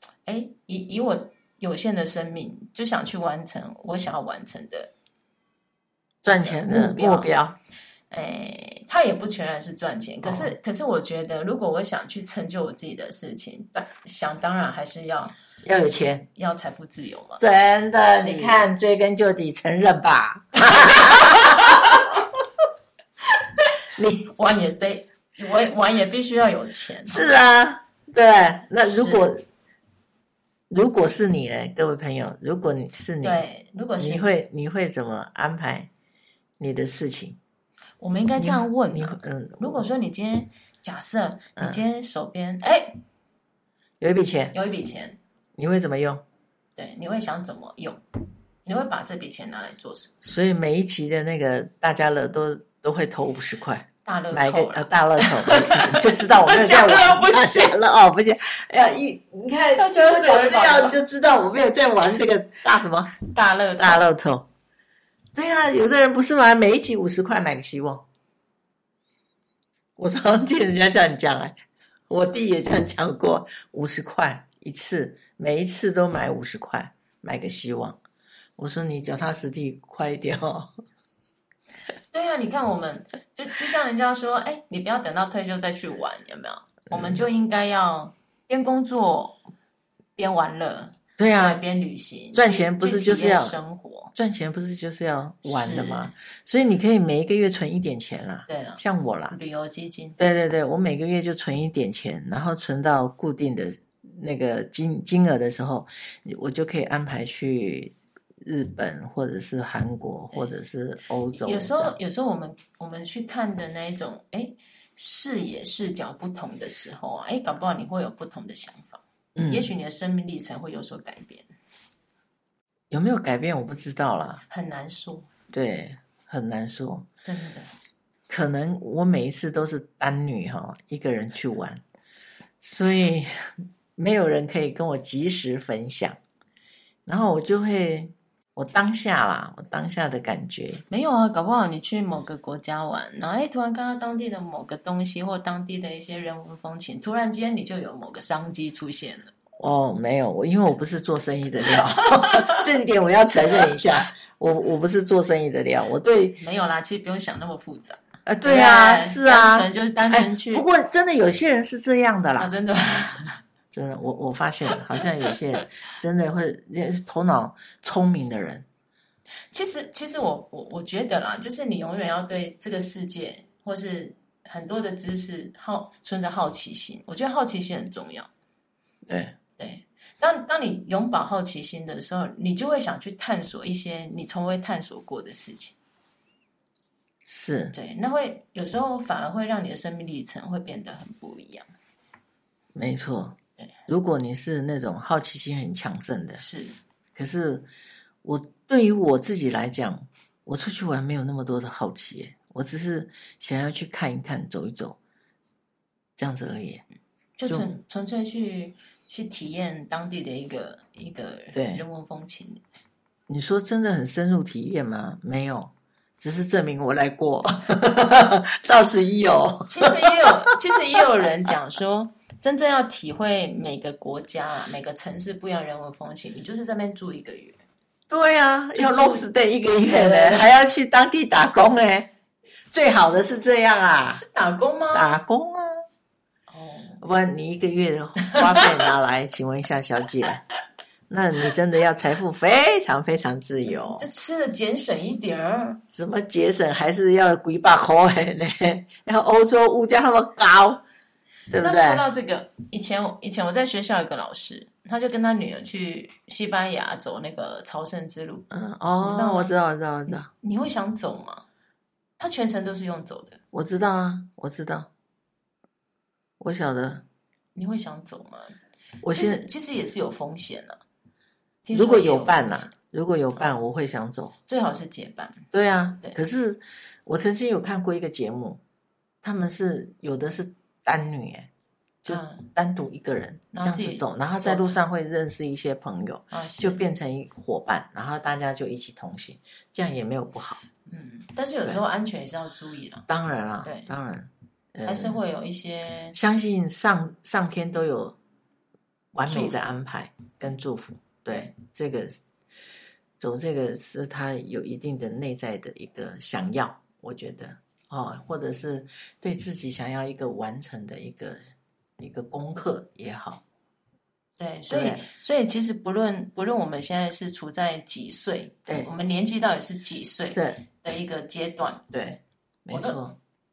哎、以以我有限的生命，就想去完成我想要完成的赚钱的目标目标，哎，它也不全然是赚钱，可是、哦可是我觉得，如果我想去成就我自己的事情，当想当然还是要要有钱，要财富自由嘛。真的，是你看追根究底，承认吧。 你玩也得玩玩也必须要有钱，是啊，对。那是如果如果是你嘞，各位朋友，如果你是你，对。如果你是会你会怎么安排你的事情？我们应该这样问你啊会嗯，如果说你今天假设你嗯今天手边哎、有一笔钱，有一笔钱，你会怎么用？对，你会想怎么用？你会把这笔钱拿来做什么？所以每一期的那个大家乐都都会投五十块，大乐买个透呃了，大乐透， 对就知道我没有在大家乐玩。不行大家乐哦，不行，哎呀，一你看大我家乐讲谁会这玩样啊你就知道我没有在玩这个大什么大乐透大乐透。对啊，有的人不是吗？每一期五十块买个希望。我常常见人家这样讲哎，我弟也这样讲过，五十块一次，每一次都买五十块，买个希望。我说你脚踏实地，快一点哦。对啊，你看我们就就像人家说，哎，你不要等到退休再去玩，有没有？我们嗯就应该要边工作边玩乐，对啊，对边旅行，赚去钱不去是体就是验要生活？赚钱不是就是要玩的吗？所以你可以每一个月存一点钱啦，对了，像我啦，旅游基金，对对对，我每个月就存一点钱，然后存到固定的那个金金额的时候，我就可以安排去日本或者是韩国对或者是欧洲这样。有时候有时候我们我们去看的那一种，哎，视野视角不同的时候啊，哎，搞不好你会有不同的想法，嗯也许你的生命历程会有所改变，有没有改变我不知道啦，很难说，对，很难说。真的。可能我每一次都是单女哈，一个人去玩，所以没有人可以跟我及时分享。然后我就会，我当下啦，我当下的感觉，没有啊，搞不好你去某个国家玩，然后哎，突然看到当地的某个东西或当地的一些人文风情，突然间你就有某个商机出现了。哦，没有，我因为我不是做生意的料， 这一点我要承认一下，我我不是做生意的料，我对，没有啦，其实不用想那么复杂。呃，对啊，不是啊单，纯就是单哎纯，去。不过真的有些人是这样的啦，啊，真的，真的，我我发现好像有些 人真的会头脑聪明的人，其实其实我我我觉得啦，就是你永远要对这个世界或是很多的知识好存着好奇心，我觉得好奇心很重要。对。对，当当你永葆好奇心的时候，你就会想去探索一些你从未探索过的事情。是，对，那会有时候反而会让你的生命历程会变得很不一样。没错对。如果你是那种好奇心很强盛的，是，可是我对于我自己来讲，我出去玩没有那么多的好奇耶，我只是想要去看一看、走一走，这样子而已。就就纯纯粹去去体验当地的一个一个对人文风情。你说真的很深入体验吗？没有，只是证明我来过， 到此一游。其实也有，其实也有人讲说，真正要体会每个国家、啊、每个城市不一样人文风情，你就是在那边住一个月。对呀、啊，要是 long stay 一个对月呢，还要去当地打工哎。最好的是这样啊，是打工吗？打工啊。哦，不然你一个月的花费拿来，请问一下小姐， 那你真的要财富非常非常自由就，吃的节省一点儿。怎么节省还是要几百块呢？ 然后哎欧洲物价那么高，对不那对？说到这个，以前我以前我在学校有一个老师，他就跟他女儿去西班牙走那个朝圣之路，嗯，哦，你知道吗我知道，我知道，我知道，你会想走吗？他全程都是用走的，我知道啊，我知道，我晓得。你会想走吗？我其现实其实也是有风险的、听说如果也有有伴呐、风险如果有伴，我会想走。最好是结伴。对啊，对可是我曾经有看过一个节目，他们是有的是单女、欸，就嗯单独一个人这然后样自己子走，然后在路上会认识一些朋友，啊，就是变成一伙伴，然后大家就一起同行，这样也没有不好。嗯，但是有时候安全也是要注意啦，当然啦，对当然，呃还是会有一些相信上上天都有完美的安排跟祝福。对，这个走这个是他有一定的内在的一个想要，我觉得哦，或者是对自己想要一个完成的一个一个功课也好，对，所以对所以其实不论不论我们现在是处在几岁，对我们年纪到底是几岁是，的一个阶段，对，没我的错，